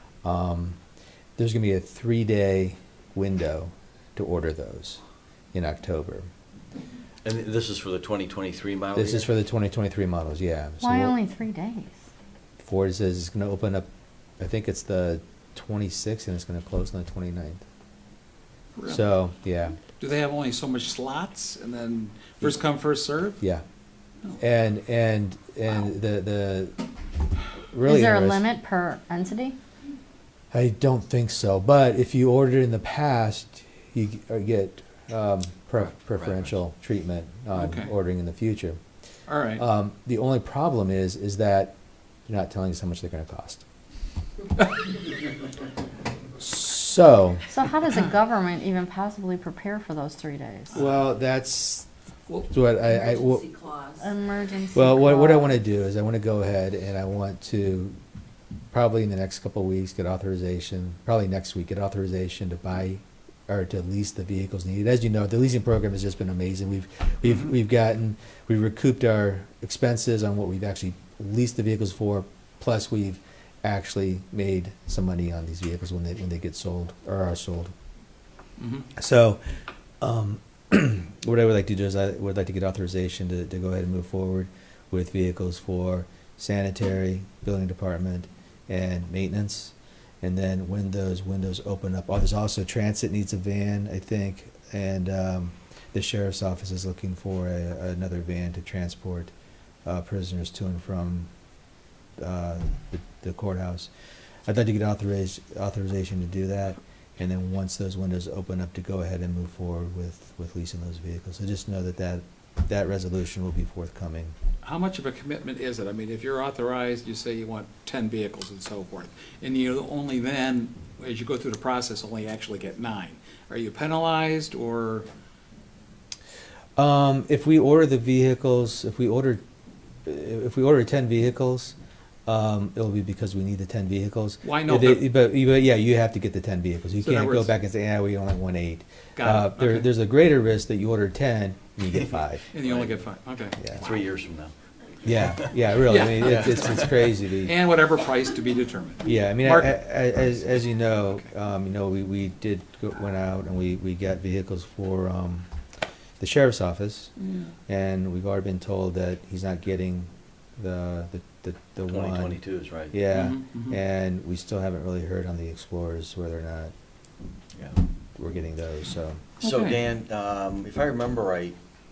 Um, There's gonna be a three-day window to order those in October. And this is for the 2023 model This is for year? the 2023 models, yeah. So Why we'll- only three days? Ford says it's gonna open up, I think it's the 26th and it's gonna close on the 29th. So, yeah, Do they have only so much slots and then first come, first serve? yeah. Eh, No. And, and, and the, the, really. Is there a interest- limit per entity? I don't think so, but if you ordered in the past, you g- uh, get um, pre- preferential treatment on Okay. ordering in the future. All right. Um, the only problem is, is that you're not telling us how much they're going to cost. so, So how does a government even possibly prepare for those three days? well, that's Well, what I, I well, Emergency clause. Emergency. Well, what, what I want to clause. do is I want to go ahead and I want to, probably in the next couple of weeks, get authorization, probably next week, get authorization to buy or to lease the vehicles needed. As you know, the leasing program has just been amazing. We've, we've, we've gotten, we recouped our expenses on what we've actually leased the vehicles for, plus we've actually made some money on these vehicles when they, when they get sold or are sold. mhm. So, um, what I would like to do is I would like to get authorization to, to go ahead and move forward with vehicles for sanitary, building department, and maintenance. And then when those windows open up, oh, there's also transit needs a van, I think, and, um, the sheriff's office is looking for a, another van to transport, uh, prisoners to and from, uh, the- the courthouse. I'd like to get authoriz- authorization to do that, and then once those windows open up, to go ahead and move forward with, with leasing those vehicles. So just know that that, that resolution will be forthcoming. How much of a commitment is it? I mean, if you're authorized, you say you want ten vehicles and so forth, and you only then, as you go through the process, only actually get nine. Are you penalized or, Um, if we order the vehicles, if we order, if we order ten vehicles, um, it'll be because we need the ten vehicles. Why not? They- But, but yeah, you have to get the ten vehicles. You So in can't other go words- back and say, yeah, we only want eight. Got Uh, it. there- Okay. There's a greater risk that you order ten and you get five. and you only get five? Okay. Yeah. Three years from now. Yeah, yeah, really. I Yeah. mean, it's, it's, it's crazy to. And whatever price to be determined. Yeah, I mean, I- I- I- Market. as, as you know, Okay. um, you know, we, we did, go- went out and we, we got vehicles for, um, the sheriff's office. Mm-hmm. And we've already been told that he's not getting the, the, the- the one. 2022 is right. Yeah, Mhm, mhm. and we still haven't really heard on the Explorers whether or not Yeah. we're getting those, so. So Okay. Dan, um, if I remember right,